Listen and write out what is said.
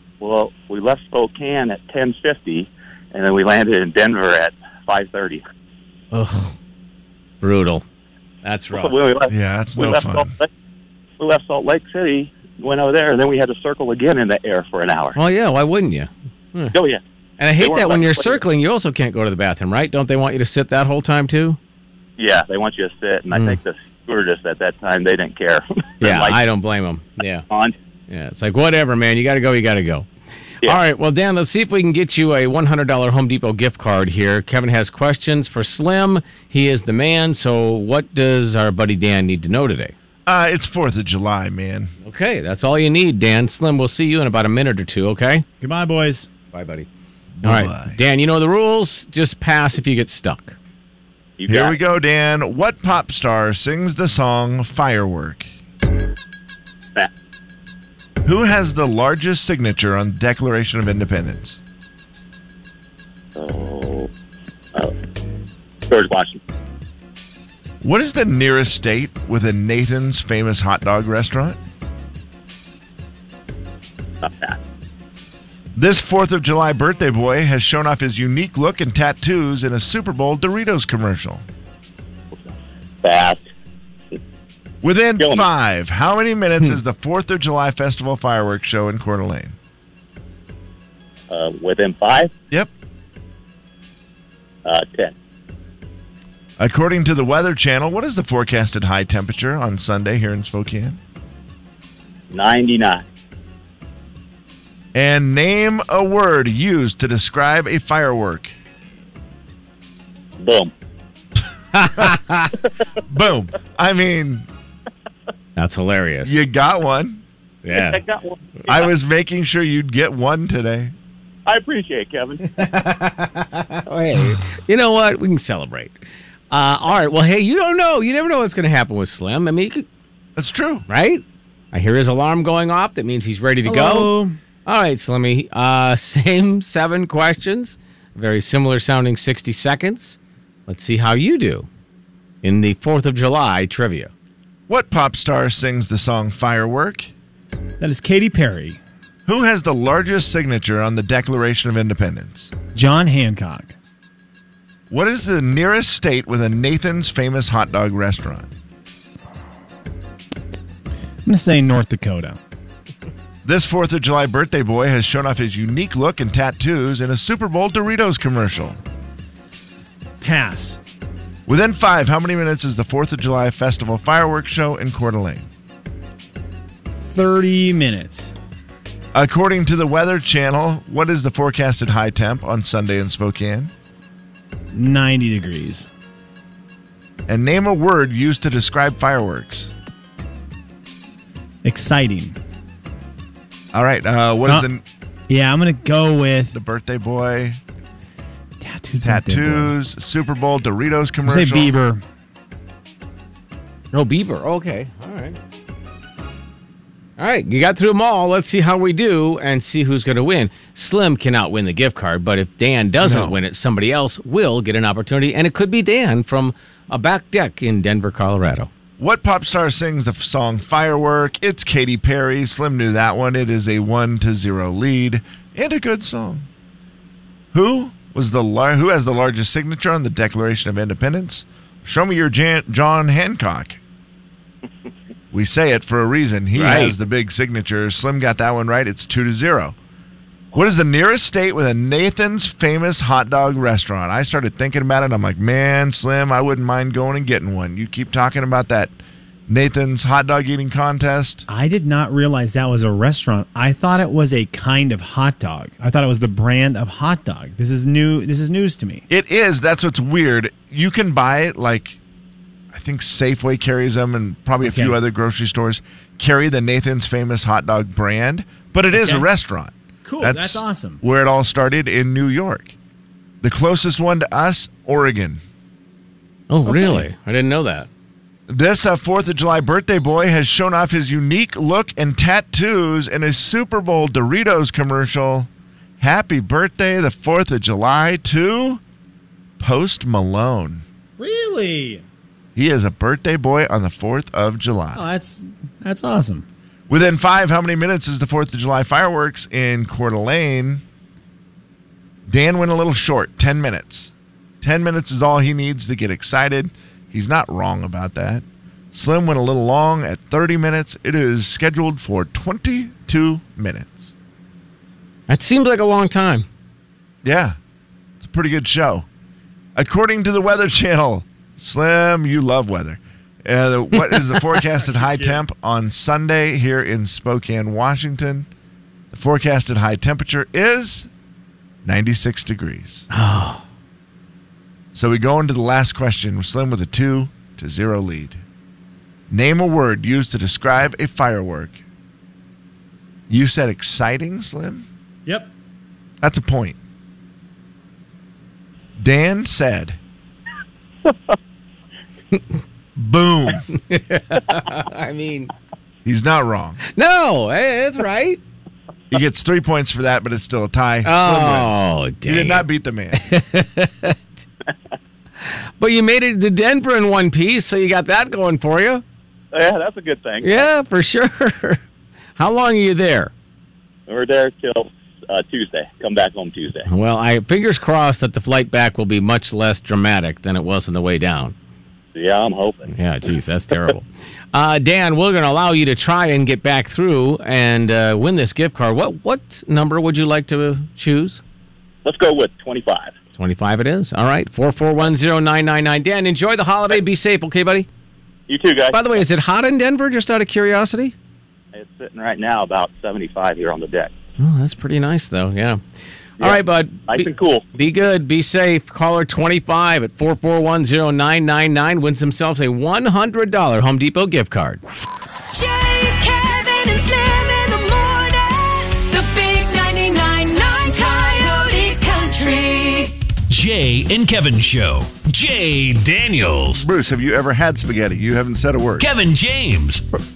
Well, we left Spokane at ten fifty, and then we landed in Denver at five thirty. Ugh. Brutal. That's rough. We left- we left fun. Salt Lake- we left Salt Lake City, went over there, and then we had to circle again in the air for an hour. Well, yeah, why wouldn't you? Oh yeah, And I They hate weren't that when letting you're us play. circling, you also can't go to the bathroom, right? Don't they want you to sit that whole time too? yeah. They want you to sit, and I Mm. think the stewardess at that time they didn't care. They Yeah, liked I don't blame them. Yeah. On. Yeah, it's like whatever, man. You got to go. You got to go. All right, well, Dan, let's see if we can get you a $100 Home Depot gift card here. Kevin has questions for Slim. He is the man. So, what does our buddy Dan need to know today? Uh, it's 4th of July, man. Okay, that's all you need, Dan. Slim, we'll see you in about a minute or two, okay? Goodbye, boys. Bye, buddy. All right, Dan, you know the rules. Just pass if you get stuck. Here we go, Dan. What pop star sings the song Firework? Who has the largest signature on the Declaration of Independence? Oh, oh. George Washington. What is the nearest state with a Nathan's famous hot dog restaurant? Not that. This 4th of July birthday boy has shown off his unique look and tattoos in a Super Bowl Doritos commercial. Fast. Within five, how many minutes is the 4th of July Festival fireworks show in Coeur d'Alene? Uh, within five. Yep. Uh, ten. According to the Weather Channel, what is the forecasted high temperature on Sunday here in Spokane? 99. And name a word used to describe a firework. Boom. Boom. I mean, That's hilarious. you got one. I, got one. I was making sure you'd get one today. I appreciate it, Kevin. Hey, you know what? We can celebrate. Uh, all right. Well, hey, you don't know. You never know what's going to happen with Slim. I mean, you could, that's true, right? I hear his alarm going off. That means he's ready to Hello. go. All right, Slimmy. Uh, same seven questions. Very similar sounding sixty seconds. Let's see how you do in the Fourth of July trivia. What pop star sings the song Firework? That is Katy Perry. Who has the largest signature on the Declaration of Independence? John Hancock. What is the nearest state with a Nathan's famous hot dog restaurant? I'm gonna say North Dakota. This 4th of July birthday boy has shown off his unique look and tattoos in a Super Bowl Doritos commercial. Pass. Within five, how many minutes is the 4th of July Festival fireworks show in Coeur d'Alene? Thirty minutes. According to the Weather Channel, what is the forecasted high temp on Sunday in Spokane? 90 degrees. And name a word used to describe fireworks. Exciting. All right, uh, what is Uh, the Yeah, I'm gonna go with the birthday boy? Tattoo tattoos, Super Bowl Doritos I'm gonna commercial. say Bieber. No, Bieber. Okay. All right. All right. You got through them all. Let's see how we do and see who's going to win. Slim cannot win the gift card, but if Dan doesn't win it, somebody else will get an opportunity. And it could be Dan from a back deck in Denver, Colorado. What pop star sings the f- song Firework? It's Katy Perry. Slim knew that one. It is a one to zero lead and a good song. Who was the lar- who has the largest signature on the Declaration of Independence? Show me your Jan- John Hancock. We say it for a reason. He Right. has the big signature. Slim got that one right. It's two to zero. What is the nearest state with a Nathan's famous hot dog restaurant? I started thinking about it. I'm like, man, Slim, I wouldn't mind going and getting one. You keep talking about that Nathan's hot dog eating contest. I did not realize that was a restaurant. I thought it was a kind of hot dog. I thought it was the brand of hot dog. This is new. This is news to me. It is. That's what's weird. You can buy it like I think Safeway carries them and probably a Okay. few other grocery stores carry the Nathan's famous hot dog brand, But it is Okay. a restaurant. Cool, that's awesome. Where it all started in New York. The closest one to us, Oregon. Oh, really? I didn't know that. This uh, 4th of July birthday boy has shown off his unique look and tattoos in a Super Bowl Doritos commercial. Happy birthday, the 4th of July, to Post Malone. Really? He is a birthday boy on the 4th of July. Oh, that's that's awesome. Within five, how many minutes is the 4th of July fireworks in Coeur d'Alene? Dan went a little short, 10 minutes. 10 minutes is all he needs to get excited. He's not wrong about that. Slim went a little long at 30 minutes. It is scheduled for 22 minutes. That seems like a long time. Yeah, it's a pretty good show. According to the Weather Channel, Slim, you love weather. Uh, what is the forecasted high temp on Sunday here in Spokane, Washington? The forecasted high temperature is 96 degrees. Oh. So we go into the last question. Slim with a two to zero lead. Name a word used to describe a firework. You said exciting, Slim? Yep. That's a point. Dan said, boom. I mean, He's not wrong. no, eh, that's right. He gets three points for that, but it's still a tie. Oh, Slim wins. dang He did it. not beat the man. But you made it to Denver in one piece, so you got that going for you. Yeah, that's a good thing. Yeah, for sure. How long are you there? We We're there till uh, Tuesday. Come back home Tuesday. Well, I fingers crossed that the flight back will be much less dramatic than it was on the way down. Yeah, I'm hoping. Yeah, geez, that's terrible. Uh, Dan, we're going to allow you to try and get back through and uh, win this gift card. What what number would you like to choose? Let's go with 25. 25 it is. All right, 4410999. Dan, enjoy the holiday. Be safe, okay, buddy? You too, guys. By the way, is it hot in Denver, just out of curiosity? It's sitting right now about 75 here on the deck. Oh, that's pretty nice, though. Yeah. All right, bud. Nice Be- and cool. Be good. Be safe. Caller 25 at 4410999 wins themselves a $100 Home Depot gift card. Jay, Kevin, and Slim in the morning. The big 99.9 Coyote Country. Jay and Kevin Show. Jay Daniels. Bruce, have you ever had spaghetti? You haven't said a word. Kevin James.